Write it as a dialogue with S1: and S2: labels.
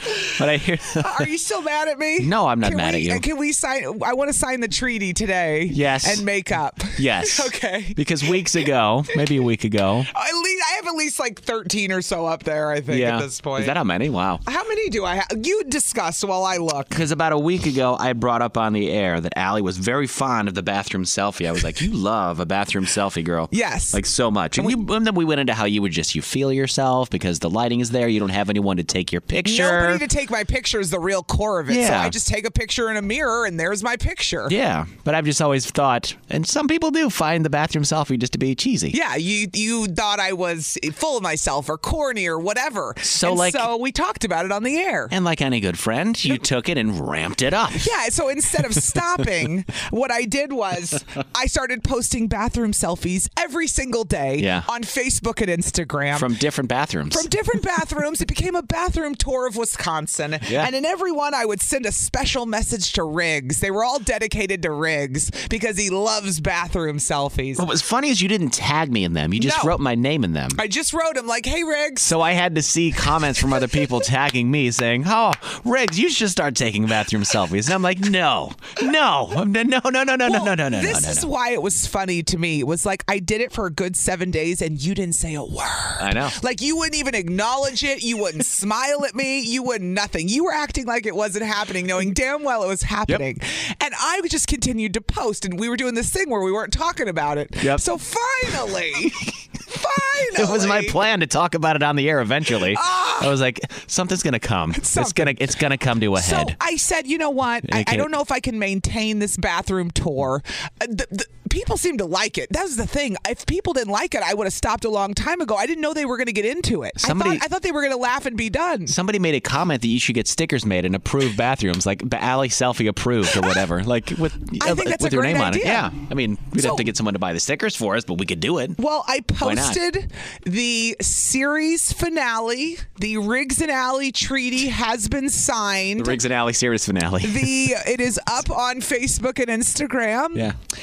S1: But I hear.
S2: Uh, Are you still mad at me?
S1: No, I'm not
S2: Can
S1: mad
S2: we-
S1: at you.
S2: Can we sign? I want to sign the treaty today.
S1: Yes.
S2: And make up.
S1: Yes.
S2: okay.
S1: Because weeks ago, maybe a week ago.
S2: At least I have at least like 13 or so up there. I think
S1: yeah.
S2: at this point.
S1: Is that how many? Wow.
S2: How many do I have? You discuss while I look.
S1: Because about a week ago, I brought up on the air that Allie was very fond of the bathroom selfie. I was like, "You love a bathroom selfie, girl."
S2: Yes.
S1: like so much. And, you, and then we went into how you would just you feel yourself because the lighting is there. You don't have anyone to take your picture.
S2: Nobody to take my picture is the real core of it. So
S1: Yeah.
S2: I just take a picture in a mirror, and there's my picture.
S1: yeah, but I've just always thought, and some people do find the bathroom selfie just to be cheesy.
S2: Yeah, you you thought I was s- full of myself or corny or whatever.
S1: So,
S2: And
S1: like-
S2: so we talked about it on the air.
S1: And like any good friend, you took it and ramped it up.
S2: Yeah, so instead of stopping, what I did was I started posting bathroom selfies every single day
S1: Yeah.
S2: on Facebook and Instagram.
S1: From different bathrooms.
S2: From different bathrooms, it became a bathroom tour of Wisconsin.
S1: Yeah.
S2: And in every one, I would send a special message to Riggs. They were all dedicated to Riggs because he loves bathroom selfies.
S1: what was funny is you didn't tag me in them. You just
S2: No.
S1: wrote my name in them.
S2: I just wrote him, like, hey, Riggs.
S1: So I had to see comments from other people tagging me saying, "Oh, Riggs, you should start taking bathroom selfies." And I'm like, "No, no, I'm- no, no, no, no, no, no, no, no, no,
S2: this
S1: no."
S2: is why it was funny to me. It was like I did it for a good seven days and you didn't say a word.
S1: I know.
S2: Like you wouldn't even acknowledge it. You wouldn't smile at me. You wouldn't nothing. You were acting like it wasn't happening, knowing damn well it was happening. And I just continued to post, and we were doing this thing where we weren't talking about it.
S1: Yep.
S2: So finally, finally,
S1: It was my plan to talk about it on the air eventually.
S2: Ah.
S1: I was like, "Something's gonna come. It's gonna, it's gonna come to a
S2: So
S1: head."
S2: I said, you know what?
S1: And
S2: I,
S1: it
S2: I
S1: came-
S2: don't know if I can maintain this bathroom tour. Uh, The, the, people seem to like it. That was the thing. If people didn't like it, I would have stopped a long time ago. I didn't know they were going to get into it. I,
S1: Somebody-
S2: thought, I thought they were going to laugh and be done.
S1: Somebody made a comment that you should get stickers made in approved bathrooms, like "Ba- alley selfie approved or whatever, like with uh,
S2: I think that's
S1: with
S2: a
S1: your
S2: great
S1: name on it.
S2: idea.
S1: Yeah, I mean, we'd have to get someone to buy the stickers for us, but we could do it.
S2: Well, I
S1: Why not?
S2: posted the series finale. The Riggs and Alley treaty has been
S1: the
S2: signed.
S1: Riggs and Alley series finale.
S2: the it is up on Facebook and Instagram.
S1: Yeah.